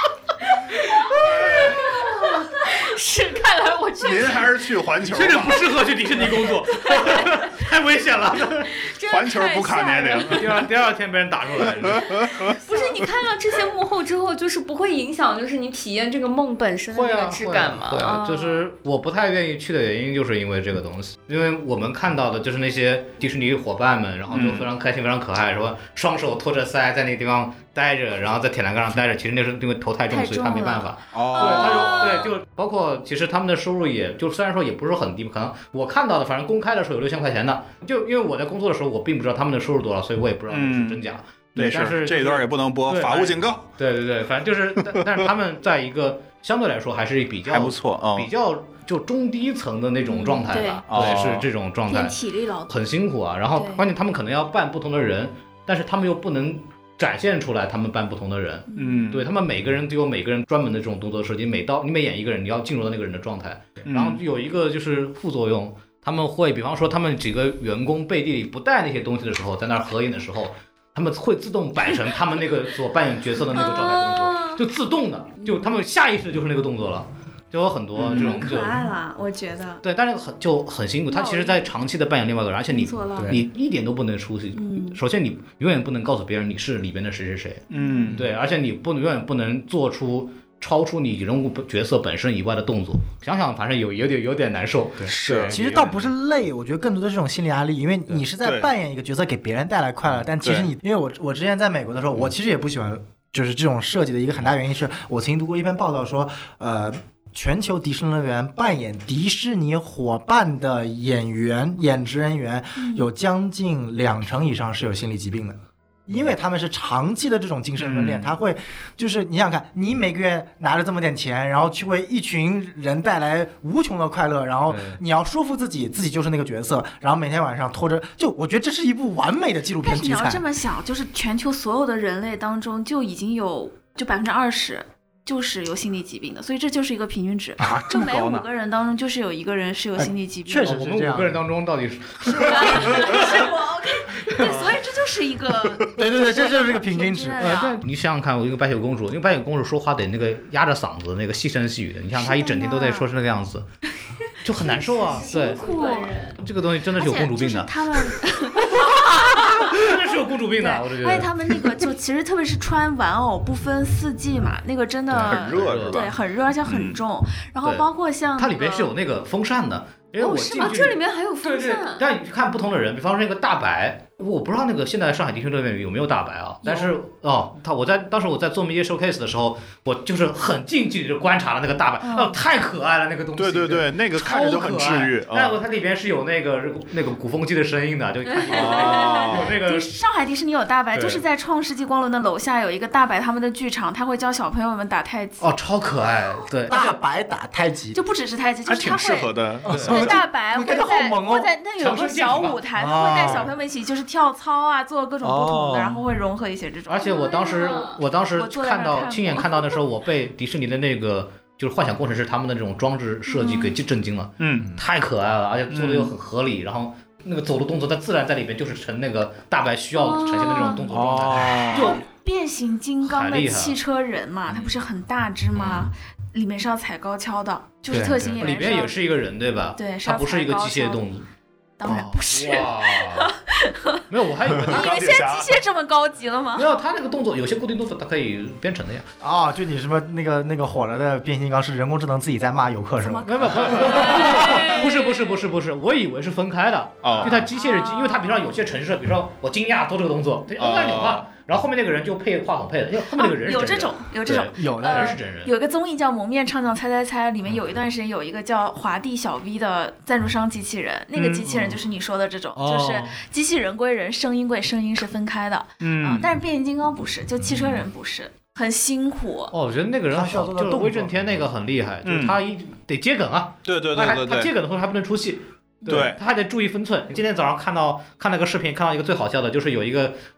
是，看来我确您实还是去环球确实吧。 不适合去迪士尼工作，太危险了。这 环球不卡 年龄。第二第二天被人打 出来，不是你看到这些幕后之后，就是不会影响，就是你体验这个梦本身的会那啊个质感吗？会啊，就是我不太愿意去的原因，就是因为这个东西，因为我们看到的就是那些迪士尼伙伴们，然后就非常开心、非常可爱，说双手托着腮在那个地方待着，然后在铁栏杆上待着。其实那时候因为头太重，太所以重他没了办法。对，哦，他说对，就包括其实他们的收入也就虽然说也不是很低，可能我看到的，反正公开的时候有六千块钱的，就因为我在工作的时候我并不知道他们的收入多少，所以我也不知道是真假。没对，事但儿，是这一段也不能播，对法务警告，对对对，反正就是，但但是他们在一个相对来说还是比较还不错啊。比较就中低层的那种状态吧，嗯对对，哦是这种状态练，体力劳动。很辛苦啊。然后对关键他们可能要扮不同的人，但是他们又不能展现出来他们扮不同的人，嗯，对他们每个人都有每个人专门的这种动作设计，每到你每演一个人，你要进入到那个人的状态。嗯，然后有一个就是副作用，他们会比方说他们几个员工背地里不带那些东西的时候，在那儿合影的时候。他们会自动摆成他们那个所扮演角色的那个状态动作，啊就自动的，就他们下意识就是那个动作了，就有很多这种很这嗯可种爱啦，我觉得对，但是很就很辛苦。他那我其实，在长期的扮演另外一个人，而且你做了对你一点都不能出戏。嗯首先，你永远不能告诉别人你是里边的谁谁谁。嗯，对，而且你不能永远不能做出超出你人物角色本身以外的动作。想想，反正有有点有点难受。是其实倒不是累，我觉得更多的是这种心理压力，因为你是在对扮演一个角色，给别人带来快乐。但其实你，因为我我之前在美国的时候，我其实也不喜欢，就是这种设计的一个很大原因是我曾经读过一篇报道说，呃。全球迪士尼乐园扮演迪士尼伙伴的演员、演职人员有将近两成以上是有心理疾病的，因为他们是长期的这种精神分裂，嗯他会就是你想想看，你每个月拿着这么点钱，然后去为一群人带来无穷的快乐，然后对你要说服自己，自己就是那个角色，然后每天晚上拖着，就我觉得这是一部完美的纪录但片是你题要材这。么想，就是全球所有的人类当中，就已经有就百分之二十就是有心理疾病的，所以这就是一个平均值。啊，就这么每高五呢？个人当中，就是有一个人是有心理疾病的。确实我是们这样五个人当中到底是 是我 OK，对，所以这就是一个对对对，这就是个平均值。的呃，量但你想想看，我一个白雪公主，因为白雪公主说话得那个压着嗓子，那个细声细语的，你像她一整天都在说是那个 样子，就很难受啊。对，酷，这个东西真的而是有且公主就病是的，他们，真的是有公主对，病的，我就觉而且得。他们那个就 其实特别是穿玩偶不分四季嘛，那个真的很热是对，吧？很热，而且很嗯重。然后对包括像它那里边个是有那个风扇的，因为我进啊，去、这里面还有对风对扇，，但你看不同的人，比方说那个大白，我不知道那个现在上海迪士尼乐园有没有大白啊，但是哦，他我在当时我在做《midday showcase》的时候，我就是很近距离的观察了那个大白，哦，太可爱了那个东西，对对对，那个看着就很治愈但 啊。我它里边是有那个那个鼓风机的声音的，就看起来有哦，那迪个士上海迪士尼有大白，对就是在创世纪光轮的楼下有一个大白他们的剧场，他会教小朋友们打太极，哦，超可爱，对，呃大白打太极，就不只是太极，就还是他挺适会合的。嗯对大白你会看在着好萌哦会在那有个小舞台，他强身健体吧会带小朋友们一起就是跳操啊，做各种不同的，哦然后会融合一些这种。而且我当时我当时我哦坐在那儿看到看亲眼过看到的时候，我被迪士尼的那个。就是幻想工程师他们的这种装置设计给震惊了， 嗯，太可爱了，而且做的又很合理，然后那个走路动作它自然在里面就是成那个大白需要呈现的那种动作状态。哦，就变形金刚很的厉害汽车人嗯嘛，他不是很大只吗？里面是要踩高跷的，就是对特型演里员边是要也是一个人对吧？对是它要不是一个机械动物，当然不是，哦哇，没有，我还以为它 因为 现在机械这么高级了吗没？有它那个动作，有些固定动作它可以编程的呀。哦，就你什么那个那个火了的变形金刚是人工智能自己在骂游客是吗？没有没有，哎不是 不是不是不是，我以为是分开的，因为哦，它机械是机，因为它比如说有些程式，比如说我惊讶做这个动作，它就按钮啊，然后后面那个人就配话筒配的，因为后面那个人是哦有真这人种，有这种。嗯有对嗯的人人是真人。有一个综艺叫《蒙面唱将猜猜猜》，里面有一段时间有一个叫华帝小 V 的赞助商机器人，嗯那个机器人就是你说的这种，哦就是机器人归人，声音归声音是分开的。啊嗯，但是变形金刚不是，就汽车人不是，很辛苦。哦，我觉得那个人他需要好做到就是动威作震天那个很厉害，就是嗯他一得接梗啊，对对他还对对他接对，梗的时候还不能出戏，对他还得注意分寸。今天早上看到看了个视频，看到一个最好笑的，就是有一个